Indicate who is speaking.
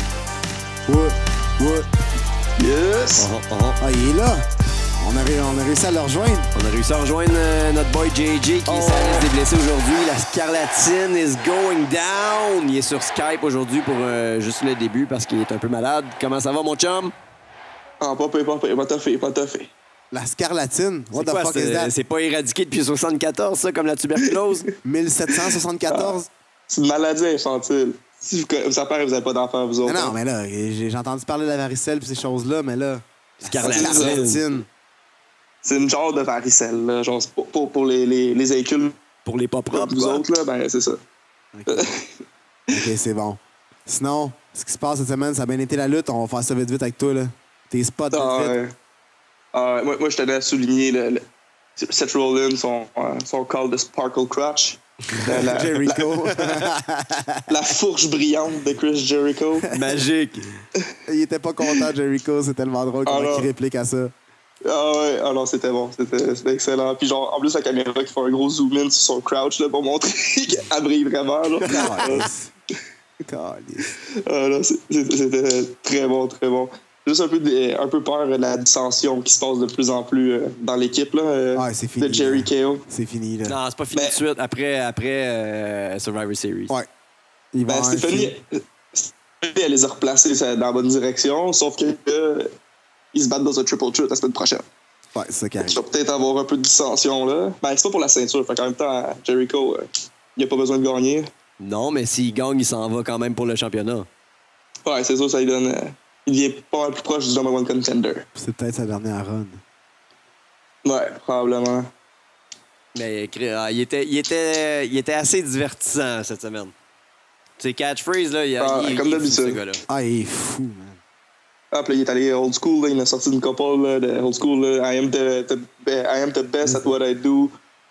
Speaker 1: What? What?
Speaker 2: Yes!
Speaker 3: Ah, il est là. On a, ré- on a réussi à le rejoindre.
Speaker 1: On a réussi à rejoindre euh, notre boy JJ qui
Speaker 3: Oh.
Speaker 1: est sur la liste des blessés aujourd'hui. La scarlatine is going down. Il est sur Skype aujourd'hui pour euh, juste le début parce qu'il est un peu malade. Comment ça va, mon chum?
Speaker 2: En pas peu, pas peu, pas toffé, pas toffé.
Speaker 3: La scarlatine. What
Speaker 1: C'est
Speaker 3: the
Speaker 1: quoi,
Speaker 3: fuck is
Speaker 1: c'est-
Speaker 3: that?
Speaker 1: c'est pas éradiqué depuis 74, ça, comme la tuberculose?
Speaker 3: 1774?
Speaker 2: C'est une maladie infantile. Si vous, co- ça paraît, vous n'avez pas d'enfant, vous
Speaker 3: Non,
Speaker 2: autres. hein.
Speaker 3: non, mais là, j'ai j'ai entendu parler de la varicelle et ces choses-là, mais là. la
Speaker 1: Scarlatine.
Speaker 2: C'est une genre de varicelle, là. Genre, c'est pour, pour, pour les, les, les incultes,
Speaker 1: pour les pas
Speaker 2: comme
Speaker 1: propres.
Speaker 2: vous
Speaker 1: quoi.
Speaker 2: autres, là, ben, c'est ça.
Speaker 3: Ok, c'est bon. Sinon, ce qui se passe cette semaine, ça a bien été la lutte. On va faire ça vite vite avec toi, là. Tes spots, vite,
Speaker 2: Ah,
Speaker 3: vite.
Speaker 2: ouais. Ah, ouais. moi, moi, je tenais à souligner le, le- Seth Rollins, son, euh, son call de Sparkle Crotch. La, la-
Speaker 3: Jericho.
Speaker 2: la fourche brillante de Chris Jericho.
Speaker 1: Magique.
Speaker 3: il était pas content, Jericho. C'est tellement drôle comment
Speaker 2: Alors.
Speaker 3: il réplique à ça.
Speaker 2: Ah ouais, ah non, c'était bon, c'était c'était excellent. Puis genre, en plus, la caméra qui fait un gros zoom-in sur son crouch là, pour montrer qu'elle brille vraiment. Là.
Speaker 3: Calice. Calice.
Speaker 2: Ah non, c'est- c'est- c'était très bon, très bon. Juste un peu, de- un peu peur de la dissension qui se passe de plus en plus euh, dans l'équipe là, euh,
Speaker 3: Ah, Ouais, c'est fini,
Speaker 2: de Jerry
Speaker 3: là.
Speaker 2: K.O.
Speaker 3: C'est fini, là.
Speaker 1: Non, c'est pas fini
Speaker 2: Ben-
Speaker 1: de suite. Après, après euh, Survivor Series.
Speaker 3: Ouais. Il
Speaker 2: Ben,
Speaker 3: avoir un
Speaker 2: Stéphanie,
Speaker 3: feud.
Speaker 2: Stéphanie, elle les a replacés ça, dans la bonne direction, sauf que euh, ils se battent dans un triple threat la semaine prochaine.
Speaker 3: Ouais, c'est ça qui
Speaker 2: Je
Speaker 3: arrive.
Speaker 2: vais peut-être avoir un peu de dissension là. Ben, c'est pas pour la ceinture, fait qu'en même temps, Jericho, euh, il a pas besoin de gagner.
Speaker 1: Non, mais s'il gagne, il s'en va quand même pour le championnat.
Speaker 2: Ouais, c'est sûr, ça lui donne. euh, il vient pas mal plus proche du number one contender.
Speaker 3: C'est peut-être sa dernière run.
Speaker 2: Ouais, probablement.
Speaker 1: Mais cri- ah, il, était, il, était, il était assez divertissant cette semaine. Tu sais, catchphrase, là, il,
Speaker 2: Ah,
Speaker 1: il- il-
Speaker 2: comme
Speaker 1: il-
Speaker 2: d'habitude.
Speaker 1: ce gars-là.
Speaker 3: Ah, il est fou, man.
Speaker 2: Hop, là, il est allé old school, là, il a sorti une couple là, de old school. là, I, am the, the be- I am the best at what I do.